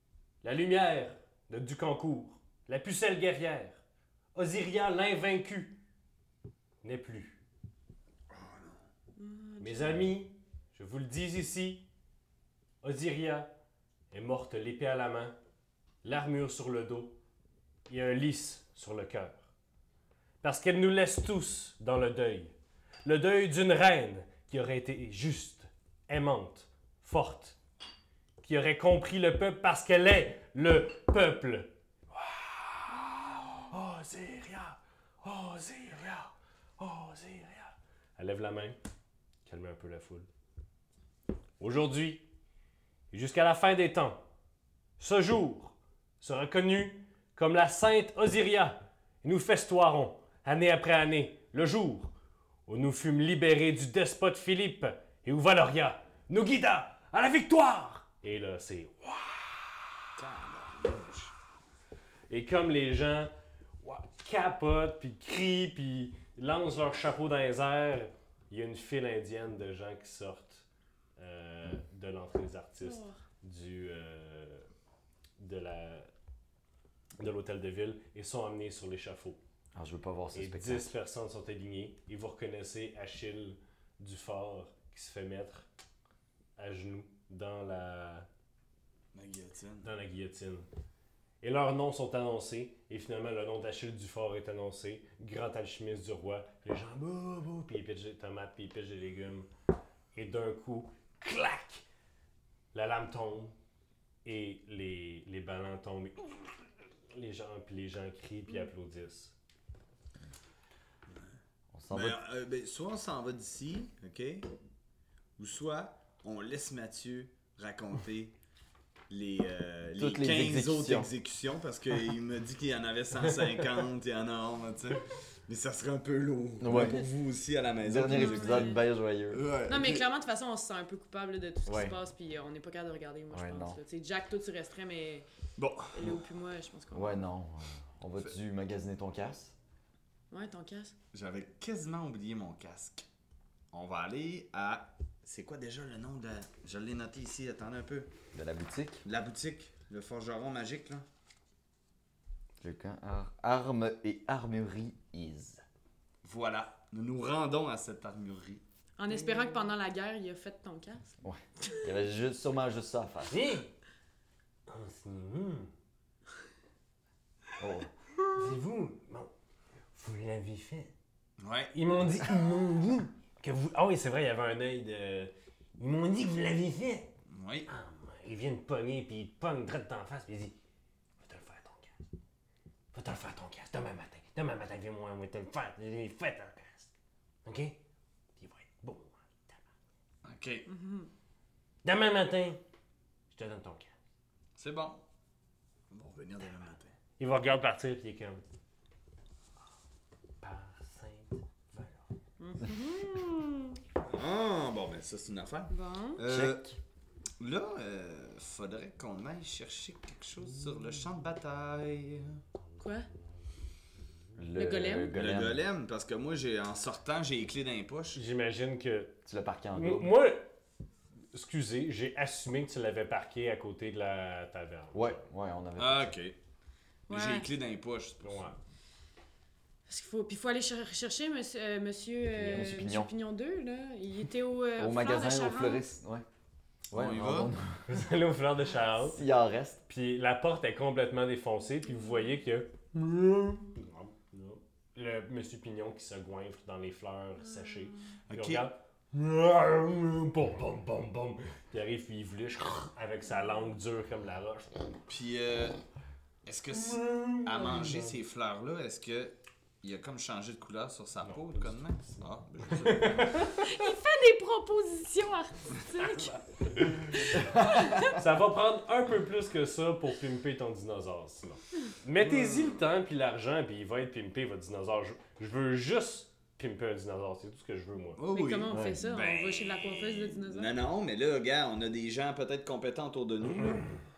La lumière de Ducancourt, la pucelle guerrière, Osiria l'invaincu, n'est plus. Ah, Mes amis, je vous le dis ici, Osiria est morte l'épée à la main, l'armure sur le dos et un lys sur le cœur. Parce qu'elle nous laisse tous dans le deuil. Le deuil d'une reine qui aurait été juste, aimante, forte, qui aurait compris le peuple parce qu'elle est le peuple. Wow! Osiria! Osiria! Osiria! Elle lève la main calmer un peu la foule. Aujourd'hui, et jusqu'à la fin des temps, ce jour sera connu comme la Sainte Osiria. Et nous festoirons, année après année, le jour où nous fûmes libérés du despote Philippe et où Valoria nous guida à la victoire. Et là, c'est Et comme les gens ouah, capotent, puis crient, puis lancent leur chapeau dans les airs, il y a une file indienne de gens qui sortent euh, de l'entrée des artistes Oh. du, euh, de la de l'hôtel de ville et sont emmenés sur l'échafaud. Alors, je veux pas voir ce Et spectacle. 10 personnes sont alignées et vous reconnaissez Achille du fort qui se fait mettre à genoux dans la La guillotine. dans la guillotine. Et leurs noms sont annoncés, et finalement le nom d'Achille Dufort est annoncé, grand alchimiste du roi. Les gens bouh, bouh, puis ils pitchent des tomates, puis ils pitchent des légumes. Et d'un coup, clac, la lame tombe, et les, les ballons tombent. et Les gens, puis les gens crient, puis applaudissent. On s'en Mais, va. euh, ben, soit on s'en va d'ici, OK? Ou soit on laisse Mathieu raconter les, euh, les Toutes 15 les autres exécutions. exécutions parce qu'il m'a dit qu'il y en avait 150, il y en a 11, tu sais. Mais ça serait un peu lourd Ouais. pour vous aussi à la maison. Dernier Ouais. épisode bien joyeux. Ouais. Non, mais Ok. clairement, de toute façon, on se sent un peu coupable là, de tout ce qui Ouais. se passe, puis euh, on n'est pas capable de regarder, moi, Ouais, je non. pense. là. Tu sais, Jack, toi, tu resterais, mais Bon, Léo, puis moi, je pense qu'on. Ouais, non. euh, On va-tu magasiner ton casque? Ouais, ton casque. j'avais quasiment oublié mon casque. On va aller à. C'est quoi déjà le nom de. Je l'ai noté ici, attendez un peu. De la boutique? La boutique, le forgeron magique, là. J'ai qu'un ar- arme et armurerie is. Voilà, nous nous rendons à cette armurerie. En espérant que pendant la guerre, il a fait ton casque. Il y avait juste, sûrement juste ça à faire. Hum! Ah, c'est- hum. Oh. C'est vous, bon, vous l'avez fait. Ouais. Ils m'ont dit, ils m'ont dit que vous. Ah oui, c'est vrai, il y avait un œil de. Ils m'ont dit que vous l'aviez fait. Oui. Ah, il vient de pogner, puis il te pogne direct en face, puis il dit Va te le faire ton casque. Va te le faire ton casque demain matin. Demain matin, viens-moi, on va te le faire. Je l'ai fait ton casque. OK Il va être beau. hein, tabarnak. Ok, Demain matin, je te donne ton casque. c'est bon. On va revenir demain matin. Il va regarder partir, puis il est comme Ah, Par Sainte-Valeur. Ah, bon, ben ça, c'est une affaire. Bon. Euh, Là, euh, faudrait qu'on aille chercher quelque chose sur le champ de bataille. Quoi Le golem? Le golem. Le golem, parce que moi, j'ai en sortant, j'ai les clés dans les poches. J'imagine que Tu l'as parqué en M- double. Moi, excusez, j'ai assumé que tu l'avais parqué à côté de la taverne. Ouais, ouais, on avait. Ah, ok. Mais J'ai Ouais. les clés dans les poches, c'est pour Ouais. ça. Parce qu'il faut. Puis il faut aller cher- chercher monsieur, euh, monsieur, euh, Monsieur Pignon. monsieur Pignon 2, là. Il était au. euh, Fleurs au de magasin, au Charente. fleuriste. Ouais. Ouais, On y on- Vous allez au fleur de on- Charles, S'il en reste. puis la porte est complètement défoncée, puis vous voyez que le monsieur Pignon qui se goinfre dans les fleurs séchées. Il Ok. regarde. Bom, bom, bom, bom. Puis il arrive, puis il vliche avec sa langue dure comme la roche. Puis, euh, est-ce que si- à manger ces fleurs-là, est-ce que il a comme changé de couleur sur sa Non, peau, pas comme même? Ah, ben, je sais pas. Des propositions artistiques. Ça va prendre un peu plus que ça pour pimper ton dinosaure, sinon. Mettez-y le temps puis l'argent, puis il va être pimpé, votre dinosaure. Je, je veux juste pimper un dinosaure, c'est tout ce que je veux, moi. Oh, mais oui. comment on fait ça Ben, On va chez la coiffeuse de dinosaures Non, non, mais là, gars, on a des gens peut-être compétents autour de nous, là,